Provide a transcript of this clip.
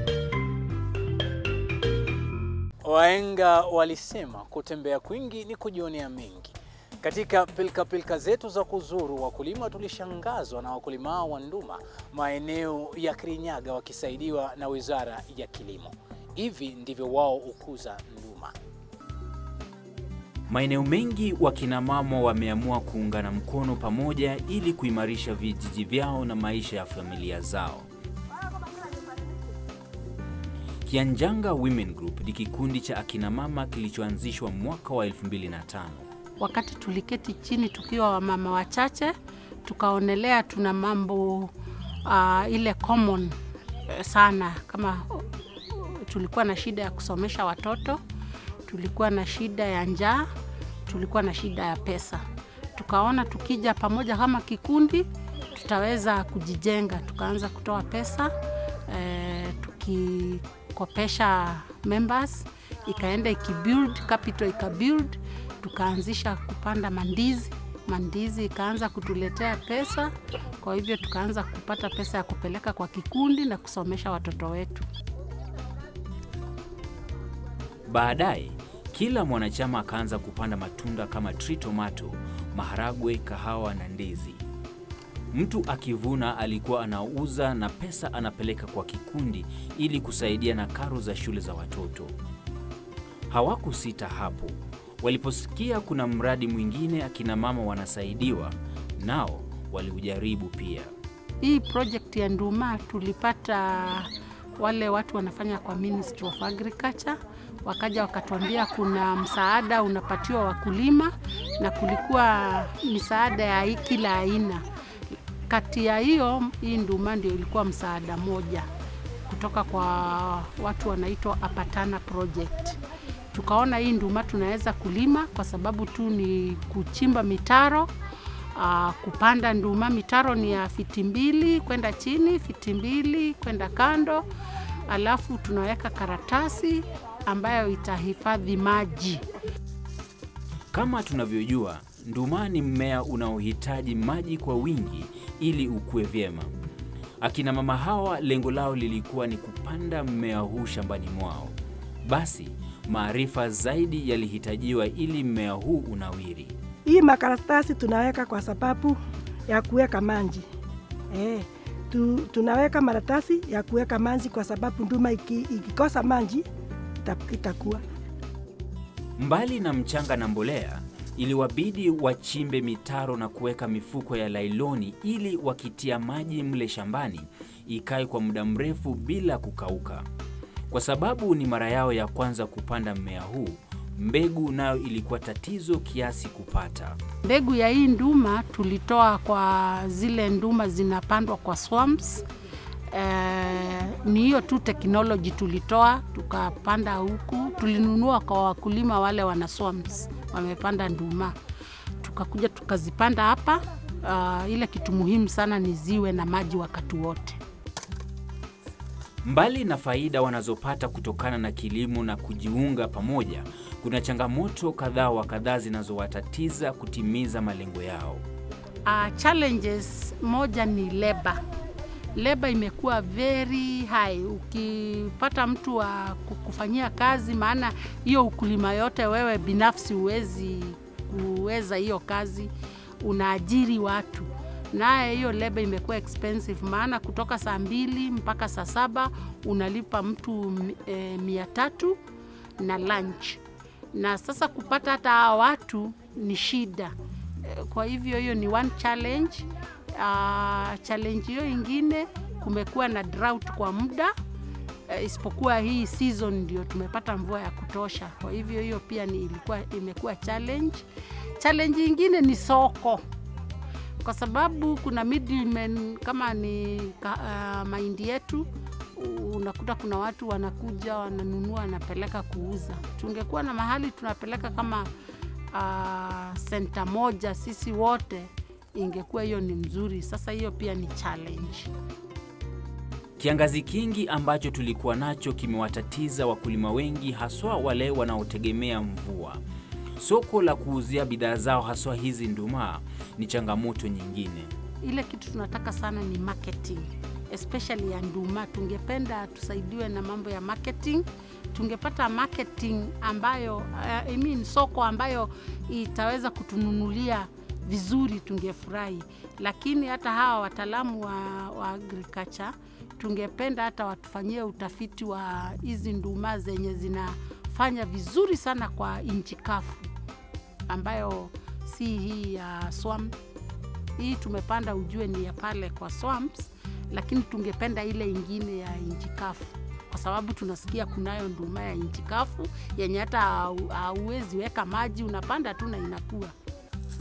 waenga walisema kutembea kwingi ni kujionea mengi. Katika pilka pilka zetu za kuzuru wakulima, tulishangazwa na wakulima wa nduma maeneo ya Kirinyaga wakisaidiwa na Wizara ya Kilimo. Hivi ndivyo wao hukuza nduma. Maeneo mengi wakina mama wameamua kuungana mkono pamoja ili kuimarisha vijiji vyao na maisha ya familia zao. Kianjanga Women Group ni kikundi cha akina mama kilichoanzishwa mwaka wa 2005. Wakati tuliketi chini tukiwa wamama wachache, tukaonelea tuna mambo uh, ile common eh, sana kama tulikuwa na shida ya kusomesha watoto, tulikuwa na shida ya njaa, tulikuwa na shida ya pesa. Tukaona tukija pamoja kama kikundi tutaweza kujijenga, tukaanza kutoa pesa eh, tukikopesha members, ikaenda ikibuild capital, ikabuild tukaanzisha kupanda mandizi, mandizi ikaanza kutuletea pesa. Kwa hivyo tukaanza kupata pesa ya kupeleka kwa kikundi na kusomesha watoto wetu. Baadaye kila mwanachama akaanza kupanda matunda kama tree tomato, maharagwe, kahawa na ndizi. Mtu akivuna alikuwa anauza na pesa anapeleka kwa kikundi ili kusaidia na karo za shule za watoto. Hawakusita hapo. Waliposikia kuna mradi mwingine akina mama wanasaidiwa, nao waliujaribu pia. Hii project ya nduma tulipata wale watu wanafanya kwa Ministry of Agriculture, wakaja wakatuambia kuna msaada unapatiwa wakulima, na kulikuwa misaada ya kila aina. Kati ya hiyo, hii nduma ndio ilikuwa msaada moja kutoka kwa watu wanaitwa Apatana Project tukaona hii nduma tunaweza kulima kwa sababu tu ni kuchimba mitaro uh, kupanda nduma. Mitaro ni ya fiti mbili kwenda chini, fiti mbili kwenda kando, alafu tunaweka karatasi ambayo itahifadhi maji. Kama tunavyojua, nduma ni mmea unaohitaji maji kwa wingi ili ukue vyema. Akina mama hawa lengo lao lilikuwa ni kupanda mmea huu shambani mwao. Basi maarifa zaidi yalihitajiwa ili mmea huu unawiri. Hii makaratasi tunaweka kwa sababu ya kuweka manji eh, tu, tunaweka maratasi ya kuweka maji kwa sababu nduma iki, ikikosa maji itakuwa. Mbali na mchanga na mbolea, iliwabidi wachimbe mitaro na kuweka mifuko ya lailoni ili wakitia maji mle shambani ikae kwa muda mrefu bila kukauka. Kwa sababu ni mara yao ya kwanza kupanda mmea huu, mbegu nayo ilikuwa tatizo kiasi kupata. Mbegu ya hii nduma tulitoa kwa zile nduma zinapandwa kwa swamps. Eh, ni hiyo tu teknoloji tulitoa tukapanda huku, tulinunua kwa wakulima wale wana swamps wamepanda nduma, tukakuja tukazipanda hapa. Uh, ile kitu muhimu sana ni ziwe na maji wakati wote. Mbali na faida wanazopata kutokana na kilimo na kujiunga pamoja, kuna changamoto kadhaa wa kadhaa zinazowatatiza kutimiza malengo yao. Uh, challenges moja ni leba. Leba imekuwa very high. Ukipata mtu wa kufanyia kazi, maana hiyo ukulima yote wewe binafsi huwezi kuweza hiyo kazi, unaajiri watu naye hiyo leba imekuwa expensive, maana kutoka saa mbili mpaka saa saba unalipa mtu e, mia tatu na lunch, na sasa kupata hata hawa watu ni shida. Kwa hivyo hiyo ni one challenge. Uh, challenge hiyo ingine, kumekuwa na drought kwa muda uh, isipokuwa hii season ndio tumepata mvua ya kutosha. Kwa hivyo hiyo pia ni ilikuwa imekuwa challenge. Challenge ingine ni soko kwa sababu kuna middlemen kama ni uh, mahindi yetu unakuta kuna watu wanakuja wananunua wanapeleka kuuza. Tungekuwa na mahali tunapeleka kama uh, senta moja sisi wote, ingekuwa hiyo ni mzuri. Sasa hiyo pia ni challenge. Kiangazi kingi ambacho tulikuwa nacho kimewatatiza wakulima wengi, haswa wale wanaotegemea mvua. Soko la kuuzia bidhaa zao haswa hizi nduma ni changamoto nyingine. Ile kitu tunataka sana ni marketing, especially ya nduma. Tungependa tusaidiwe na mambo ya marketing, tungepata marketing ambayo uh, I mean, soko ambayo itaweza kutununulia vizuri, tungefurahi. Lakini hata hawa wataalamu wa, wa agriculture tungependa hata watufanyie utafiti wa hizi nduma zenye zinafanya vizuri sana kwa nchi kafu, ambayo si hii ya swamp. Hii tumepanda ujue ni ya pale kwa swamps, lakini tungependa ile ingine ya nchi kafu, kwa sababu tunasikia kunayo nduma ya nchi kafu yenye hata hauwezi weka maji, unapanda tu na inakua